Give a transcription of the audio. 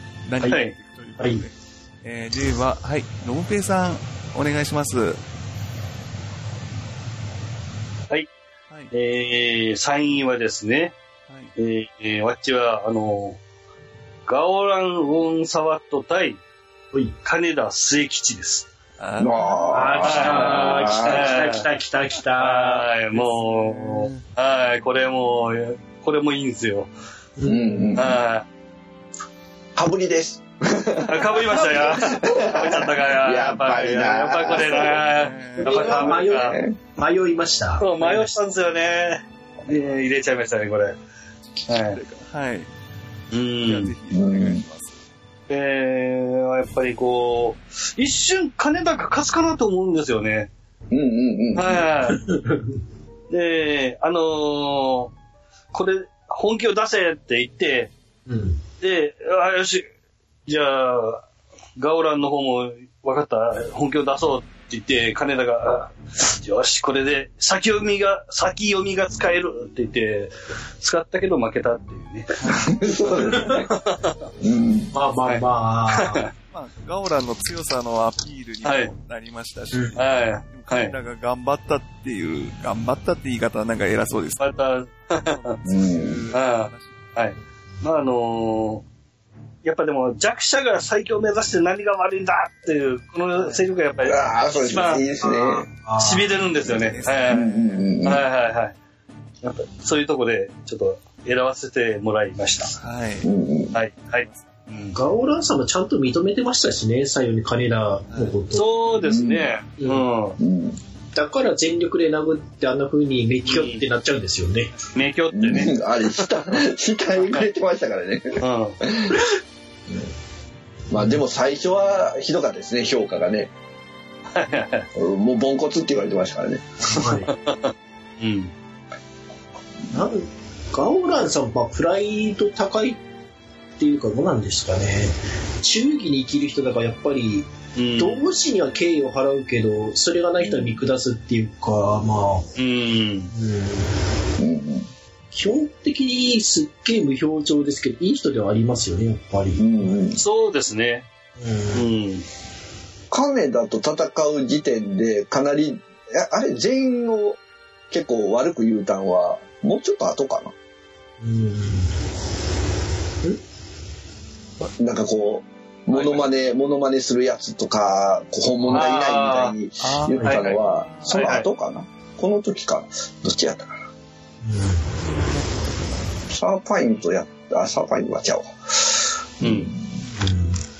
何いが出てくるということで、はいえー、では、はい、ロムペイさん、お願いします。はいはい。はい。えー、参院はですね、えーえー、わっちは、あの、ガオラン・ウォン・サワット対はい。金田末吉です。あああーー来た来た来た来た。はい、もですねう、はい、これもう、これもいいんですよ。うんうん。かはぶりです。い。あかぶりましたよ。かぶっちゃったから。やっぱりなやっぱりこれな。やっぱかぶるな。迷いました。そう、迷ったんですよね。えー入れちゃいましたね、これ。はい。はい。うじゃあ、んぜ。ひお願いします。えー、やっぱりこう、一瞬金田が勝つかなと思うんですよね。うんうんうん。 はい。で、あのーこれ、本気を出せって言って、うん。で、あ、よし、じゃあ、ガオランの方も分かった、本気を出そうって言って、金田が、あよし、これで先読みが、先読みが使えるって言って、使ったけど負けたっていうね。そうですね。うん。まあまあ まあ。まあ、ガオランの強さのアピールにもなりましたし、うんはい。でもは彼い。らが頑張ったっていう、頑張ったって言い方はなんか偉そうですけま た、ど、うんあはい。まあ、あのーやっぱでも弱者が最強を目指して何が悪いんだっていう、このセリフがやっぱりああ、そうで一す番ね。いいですね。あー痺れるんですよね。はういんうんうん。はいはいはい。やっぱそういうとこでちょっと選ばせてもらいました。はい。うんうんはいはい。うんガオランさんもちゃんと認めてましたしね、最後に金田のこと。そうですね。う。うんうん。だから全力で殴ってあんな風にメッキョってなっちゃうんですよね。名教ってね。あれ、下、下にくれてましたからね。 うん。まあでも最初はひどかったですね、評価がね。うんもうボンコツって言われてましたからね。はうん。い。なんガオランさんはプライド高いっていうかどうなんですかね。忠義に生きる人だからやっぱりうん。同志には敬意を払うけど、それがない人は見下すっていうか、まあ、うん、うん。うんうん基本的にすっげえ無表情ですけど、いい人ではありますよね、やっぱり。ううんうん。そうですね。うん。金田と戦う時点でかなり、ああれ、全員を結構悪く言うたんは、もうちょっと後かな。うんなんかこう、モノマネ、モノマネするやつとか、こう本物がいないみあたいに言ったのはは、その後かな。この時か、どっちやったかな。サーパインとやった、あ、サーパインはちゃうわ。うん。